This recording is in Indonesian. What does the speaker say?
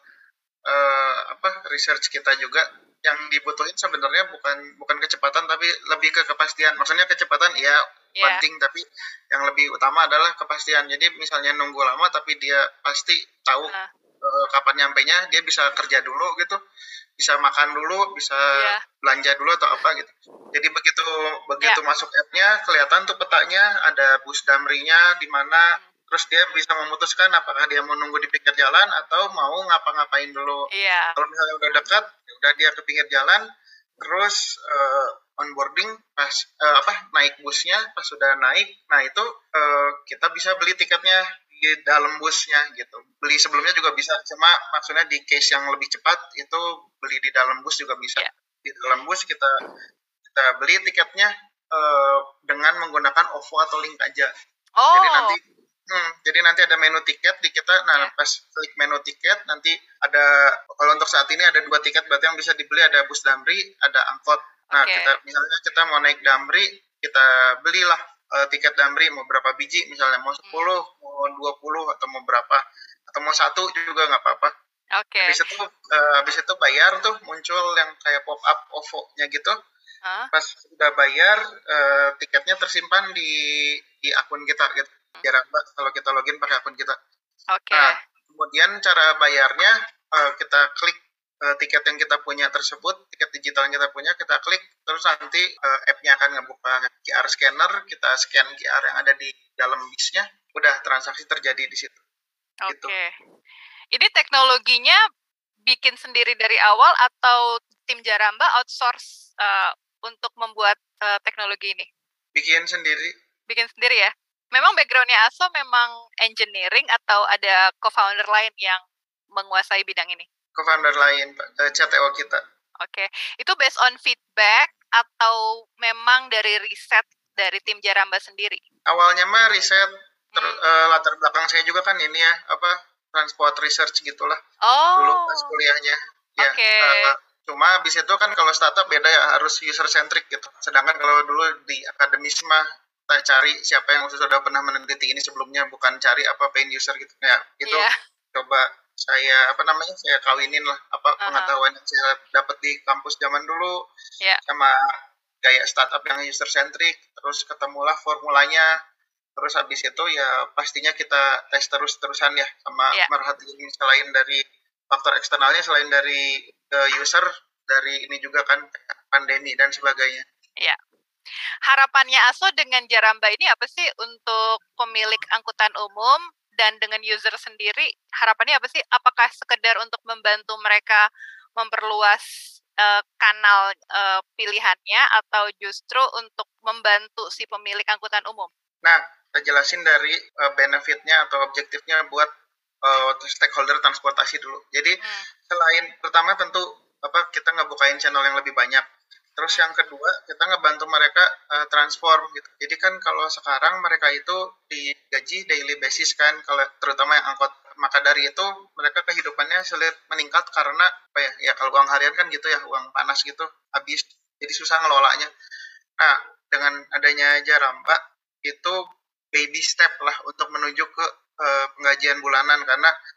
uh, apa research kita juga yang dibutuhin sebenarnya bukan bukan kecepatan tapi lebih ke kepastian. Maksudnya kecepatan ya yeah. penting tapi yang lebih utama adalah kepastian. Jadi misalnya nunggu lama tapi dia pasti tahu uh. Uh, kapan nyampainya, dia bisa kerja dulu gitu. Bisa makan dulu, bisa yeah. belanja dulu atau apa gitu. Jadi begitu begitu yeah. masuk app-nya kelihatan tuh petanya ada bus damrinya di mana hmm terus dia bisa memutuskan apakah dia mau nunggu di pinggir jalan atau mau ngapa-ngapain dulu. Iya. Kalau misalnya udah dekat, ya udah dia ke pinggir jalan, terus uh, onboarding pas uh, apa naik busnya, pas sudah naik, nah itu uh, kita bisa beli tiketnya di dalam busnya gitu. Beli sebelumnya juga bisa, cuma maksudnya di case yang lebih cepat itu beli di dalam bus juga bisa. Yeah. Di dalam bus kita kita beli tiketnya uh, dengan menggunakan OVO atau link aja. Oh. Jadi nanti Hmm, jadi nanti ada menu tiket di kita. Nah, yeah. pas klik menu tiket nanti ada kalau untuk saat ini ada dua tiket berarti yang bisa dibeli ada bus Damri, ada angkot. Nah, okay. kita misalnya kita mau naik Damri, kita belilah uh, tiket Damri mau berapa biji misalnya mau 10, hmm. mau 20 atau mau berapa atau mau satu juga nggak apa-apa. Oke. Okay. Habis itu uh, habis itu bayar tuh muncul yang kayak pop up OVO-nya gitu. Huh? Pas sudah bayar uh, tiketnya tersimpan di di akun kita gitu jarang mbak kalau kita login pakai akun kita. Oke. Okay. Nah, kemudian cara bayarnya uh, kita klik uh, tiket yang kita punya tersebut, tiket digital yang kita punya, kita klik terus nanti uh, app-nya akan ngebuka QR scanner, kita scan QR yang ada di dalam bisnya, udah transaksi terjadi di situ. Oke. Okay. Gitu. Ini teknologinya bikin sendiri dari awal atau tim Jaramba outsource uh, untuk membuat uh, teknologi ini? Bikin sendiri. Bikin sendiri ya? Memang backgroundnya Aso memang engineering atau ada co-founder lain yang menguasai bidang ini? Co-founder lain, Pak, CTO kita. Oke, okay. itu based on feedback atau memang dari riset dari tim Jaramba sendiri? Awalnya mah riset, ter, hmm. uh, latar belakang saya juga kan ini ya, apa transport research gitulah. Oh. Dulu pas kuliahnya. Ya, Oke. Okay. Uh, cuma habis itu kan kalau startup beda ya harus user centric gitu. Sedangkan kalau dulu di akademis mah kita cari siapa yang sudah pernah meneliti ini sebelumnya bukan cari apa pain user gitu ya itu yeah. coba saya apa namanya saya kawinin lah apa uh -huh. pengetahuan yang saya dapat di kampus zaman dulu yeah. sama gaya startup yang user centric terus ketemulah formulanya terus habis itu ya pastinya kita tes terus terusan ya sama yeah. merhatiin selain dari faktor eksternalnya selain dari uh, user dari ini juga kan pandemi dan sebagainya. Iya. Harapannya ASO dengan Jaramba ini apa sih untuk pemilik angkutan umum dan dengan user sendiri? Harapannya apa sih? Apakah sekedar untuk membantu mereka memperluas uh, kanal uh, pilihannya atau justru untuk membantu si pemilik angkutan umum? Nah, kita jelasin dari uh, benefitnya atau objektifnya buat uh, stakeholder transportasi dulu. Jadi hmm. selain pertama tentu apa kita ngebukain channel yang lebih banyak. Terus yang kedua kita ngebantu mereka uh, transform gitu. Jadi kan kalau sekarang mereka itu digaji daily basis kan kalau terutama yang angkot maka dari itu mereka kehidupannya sulit meningkat karena apa ya ya kalau uang harian kan gitu ya uang panas gitu habis jadi susah ngelolanya. Nah dengan adanya Jaramba itu baby step lah untuk menuju ke uh, penggajian bulanan karena